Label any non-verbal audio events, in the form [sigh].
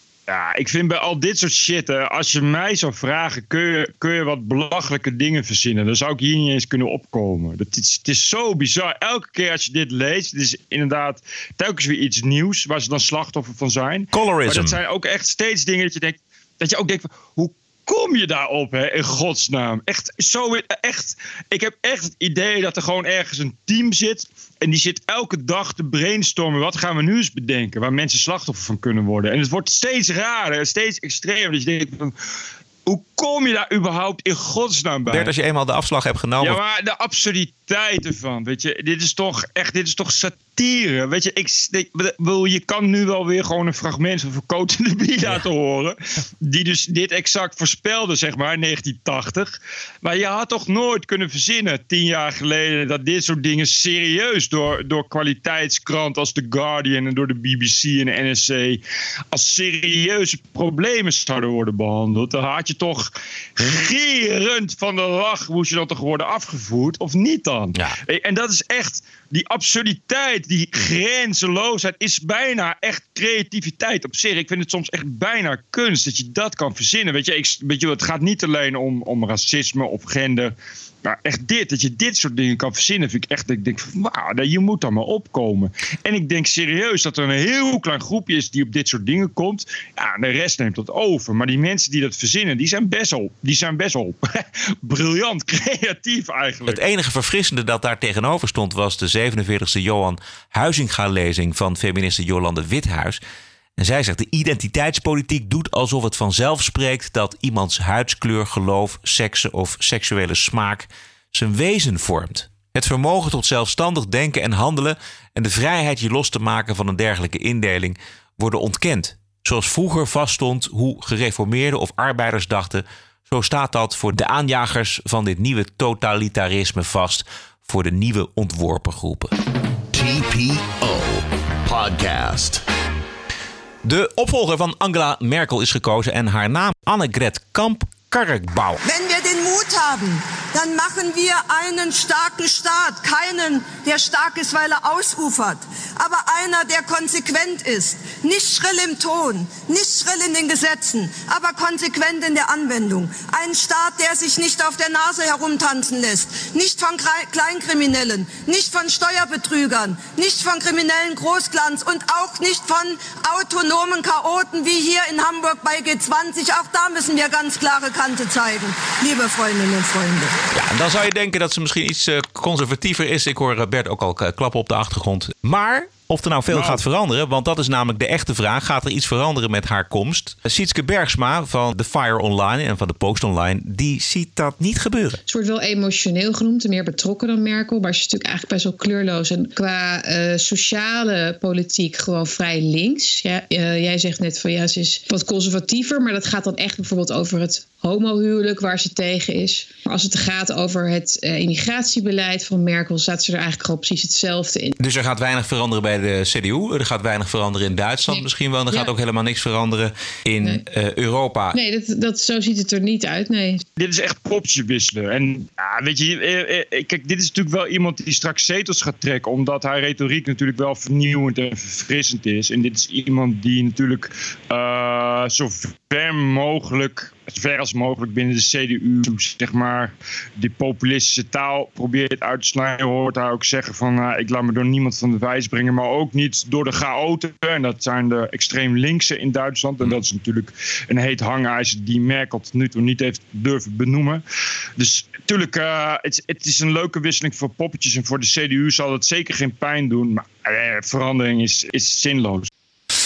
Ja, ik vind bij al dit soort shit, hè, als je mij zou vragen, kun je, kun je wat belachelijke dingen verzinnen? Dan zou ik hier niet eens kunnen opkomen. Dat is, het is zo bizar. Elke keer als je dit leest, het is inderdaad telkens weer iets nieuws waar ze dan slachtoffer van zijn. Colorism. Maar dat zijn ook echt steeds dingen dat je denkt, dat je ook denkt, van, hoe kom je daarop, hè, in godsnaam? Echt, zo, echt, ik heb echt het idee dat er gewoon ergens een team zit. En die zit elke dag te brainstormen. Wat gaan we nu eens bedenken? Waar mensen slachtoffer van kunnen worden. En het wordt steeds raarder, steeds extremer. Dus je denkt van. Hoe kom je daar überhaupt in godsnaam bij? Bert, als je eenmaal de afslag hebt genomen. Ja, maar de absurditeit ervan, weet je, dit is toch echt, dit is toch satire, weet je. Ik, ik wil, je kan nu wel weer gewoon een fragment van Verkoot de Bie laten horen, die dus dit exact voorspelde, zeg maar, in 1980. Maar je had toch nooit kunnen verzinnen, tien jaar geleden, dat dit soort dingen serieus door, door kwaliteitskranten als The Guardian en door de BBC en de NSC als serieuze problemen zouden worden behandeld. Dan had je toch gierend van de lach moest je dan toch worden afgevoerd, of niet dan? En dat is echt, die absurditeit, die grenzeloosheid is bijna echt creativiteit op zich. Ik vind het soms echt bijna kunst dat je dat kan verzinnen. Weet je, ik, weet je het gaat niet alleen om, om racisme of gender. Maar echt dit, dat je dit soort dingen kan verzinnen, vind ik echt. Ik denk wauw, je moet dan maar opkomen. En ik denk serieus dat er een heel klein groepje is die op dit soort dingen komt. Ja, de rest neemt dat over. Maar die mensen die dat verzinnen, die zijn best wel, die zijn best wel [laughs] briljant, creatief eigenlijk. Het enige verfrissende dat daar tegenover stond was de 47e Johan Huizinga-lezing van feministe Jolande Withuis. En zij zegt: de identiteitspolitiek doet alsof het vanzelf spreekt dat iemands huidskleur, geloof, seksen of seksuele smaak zijn wezen vormt. Het vermogen tot zelfstandig denken en handelen en de vrijheid je los te maken van een dergelijke indeling worden ontkend. Zoals vroeger vaststond hoe gereformeerden of arbeiders dachten, zo staat dat voor de aanjagers van dit nieuwe totalitarisme vast voor de nieuwe ontworpen groepen. TPO Podcast. De opvolger van Angela Merkel is gekozen en haar naam Annegret Kamp-Karrenbauer. Wenn wir den Mut haben, dann machen wir einen starken Staat. Keinen, der stark ist, weil er ausufert, aber einer, der konsequent ist. Nicht schrill im Ton, nicht schrill in den Gesetzen, aber konsequent in der Anwendung. Ein Staat, der sich nicht auf der Nase herumtanzen lässt. Nicht von Kleinkriminellen, nicht von Steuerbetrügern, nicht von kriminellen Großglanz und auch nicht von autonomen Chaoten wie hier in Hamburg bei G20. Auch da müssen wir ganz klare Kante zeigen, liebe Freundinnen und Freunde. Ja, en dan zou je denken dat ze misschien iets uh, conservatiever is. Ik hoor Bert ook al klappen op de achtergrond. Maar of er nou veel Nou. gaat veranderen, want dat is namelijk de echte vraag. Gaat er iets veranderen met haar komst? Sietske Bergsma van The Fire Online en van de Post Online, die ziet dat niet gebeuren. Ze wordt wel emotioneel genoemd en meer betrokken dan Merkel. Maar ze is natuurlijk eigenlijk best wel kleurloos. En qua eh, sociale politiek gewoon vrij links. Ja, eh, jij zegt net van ja, ze is wat conservatiever. Maar dat gaat dan echt bijvoorbeeld over het homohuwelijk waar ze tegen is. Maar als het gaat over het eh, immigratiebeleid van Merkel... staat ze er eigenlijk gewoon precies hetzelfde in. Dus er gaat weinig veranderen bij de CDU. Er gaat weinig veranderen in Duitsland misschien wel. En er Ja. gaat ook helemaal niks veranderen in eh, Europa. Nee, dat, dat, zo ziet het er niet uit, nee. Dit is echt popje wisselen. En ja, weet je, eh, eh, kijk, dit is natuurlijk wel iemand die straks zetels gaat trekken, omdat haar retoriek natuurlijk wel vernieuwend en verfrissend is. En dit is iemand die natuurlijk eh, zo ver mogelijk, ver als mogelijk binnen de CDU, zeg maar, die populistische taal probeert uit te snijden. Je hoort haar ook zeggen van, eh, ik laat me door niemand van de wijs brengen, maar ook niet door de chaoten. En dat zijn de extreem linkse in Duitsland. En dat is natuurlijk een heet hangijzer die Merkel tot nu toe niet heeft durven benoemen. Dus natuurlijk, eh, het, het is een leuke wisseling voor poppetjes. En voor de CDU zal het zeker geen pijn doen. Maar eh, verandering is, is zinloos.